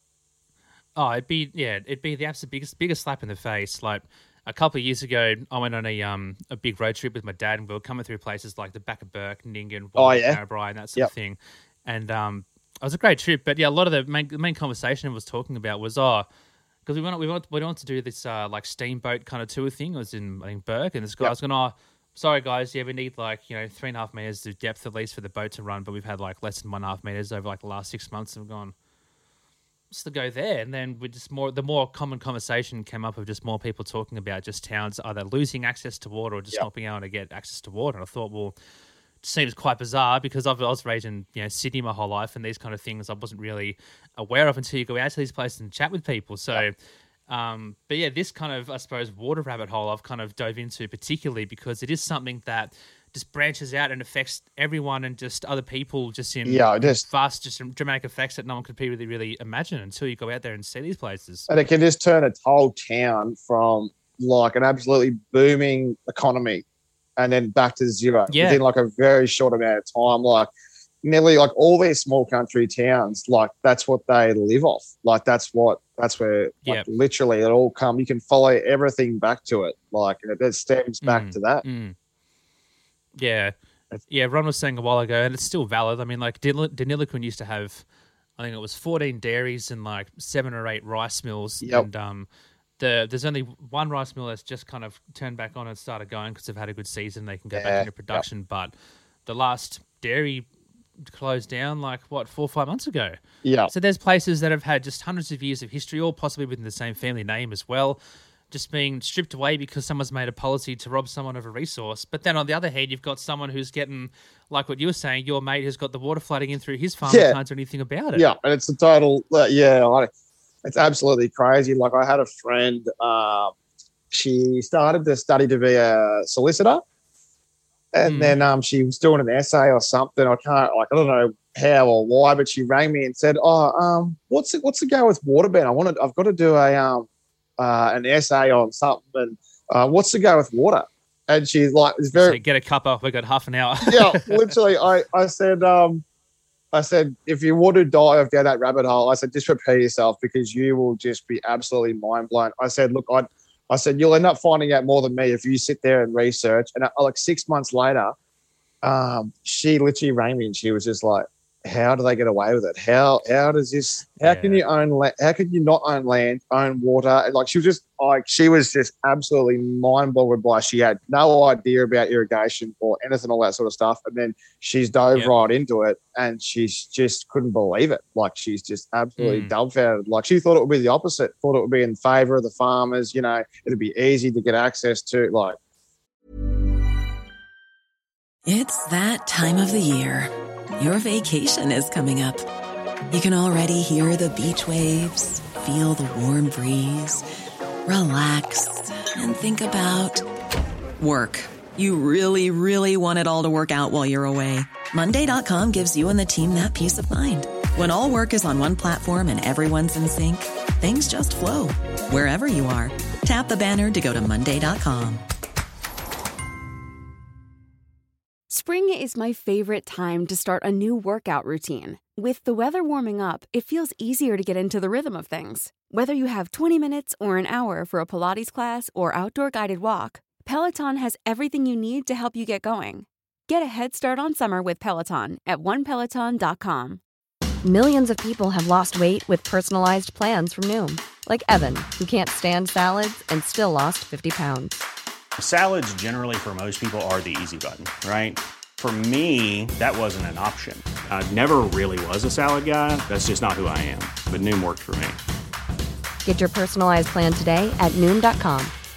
Oh, it'd be yeah, it'd be the absolute biggest biggest slap in the face. Like a couple of years ago, I went on a um a big road trip with my dad, and we were coming through places like the back of Bourke, Nyngan, Oh, yeah? And that sort Yep. of thing. And um, it was a great trip. But yeah, a lot of the main the main conversation I was talking about was oh. Because we went, we went, we went to do this uh, like steamboat kind of tour thing. It was in I think Bourke, and this guy Yep. was going, "Oh, sorry guys, yeah, we need like you know three and a half meters of depth at least for the boat to run, but we've had like less than one and a half meters over like the last six months." And we've gone, just to go there, and then we just more the more common conversation came up of just more people talking about just towns either losing access to water or just Yep. not being able to get access to water. And I thought, well, it seems quite bizarre because I've, I was raised in you know Sydney my whole life, and these kind of things I wasn't really aware of until you go out to these places and chat with people. So. Um, but yeah, this kind of, I suppose, water rabbit hole I've kind of dove into particularly because it is something that just branches out and affects everyone and just other people just in Yeah, just fast, just dramatic effects that no one could really, really imagine until you go out there and see these places. and it can just turn a whole town from like an absolutely booming economy and then back to zero Yeah. within like a very short amount of time. Like nearly like all these small country towns, like that's what they live off. Like that's what that's where like, Yep. literally it all come. You can follow everything back to it. Like it, it stems back Mm. to that. Mm. Yeah. That's- Yeah, Ron was saying a while ago, and it's still valid. I mean, like, Denil- Deniliquin used to have, I think it was 14 dairies and like seven or eight rice mills. Yep. And um, the there's only one rice mill that's just kind of turned back on and started going because they've had a good season. They can go Yeah, back into yep. production. But the last dairy closed down like, what, four or five months ago. Yeah. So there's places that have had just hundreds of years of history, all possibly within the same family name as well, just being stripped away because someone's made a policy to rob someone of a resource. But then on the other hand, you've got someone who's getting, like what you were saying, your mate who's got the water flooding in through his farm Yeah. and can't do anything about it. Yeah, and it's a total. Uh, yeah, like, it's absolutely crazy. Like I had a friend. Um, she started to study to be a solicitor, and Mm. then um, she was doing an essay or something. I can't like I don't know how or why, but she rang me and said, "Oh, um, what's it? What's the go with waterbed? I want to. I've got to do a um, uh, an essay on something. And uh, what's the go with water?" And she's like, "It's very So get a cuppa. We've got half an hour. yeah, literally, I, I said, um, I said, if you want to die down that rabbit hole, I said, just prepare yourself because you will just be absolutely mind blown. I said, look, I, I said, you'll end up finding out more than me if you sit there and research. And uh, like six months later, um, she literally rang me and she was just like, how do they get away with it? How how does this? How can you own land? How can you not own land, own water? Like she was just like she was just absolutely mind boggled by. She had no idea about irrigation or anything, all that sort of stuff. And then she's dove Yep. right into it, and she's just couldn't believe it. Like she's just absolutely Mm. dumbfounded. Like she thought it would be the opposite. Thought it would be in favor of the farmers. You know, it'd be easy to get access to. Like It's that time of the year. Your vacation is coming up. You can already hear the beach waves, feel the warm breeze, relax, and think about work. You really, really want it all to work out while you're away. Monday.com gives you and the team that peace of mind. When all work is on one platform and everyone's in sync, things just flow wherever you are. Tap the banner to go to Monday.com. Spring is my favorite time to start a new workout routine. With the weather warming up, it feels easier to get into the rhythm of things. Whether you have 20 minutes or an hour for a Pilates class or outdoor guided walk, Peloton has everything you need to help you get going. Get a head start on summer with Peloton at onepeloton.com. Millions of people have lost weight with personalized plans from Noom, like Evan, who can't stand salads and still lost 50 pounds. Salads, generally, for most people, are the easy button, right? For me, that wasn't an option. I never really was a salad guy. That's just not who I am. But Noom worked for me. Get your personalized plan today at Noom.com.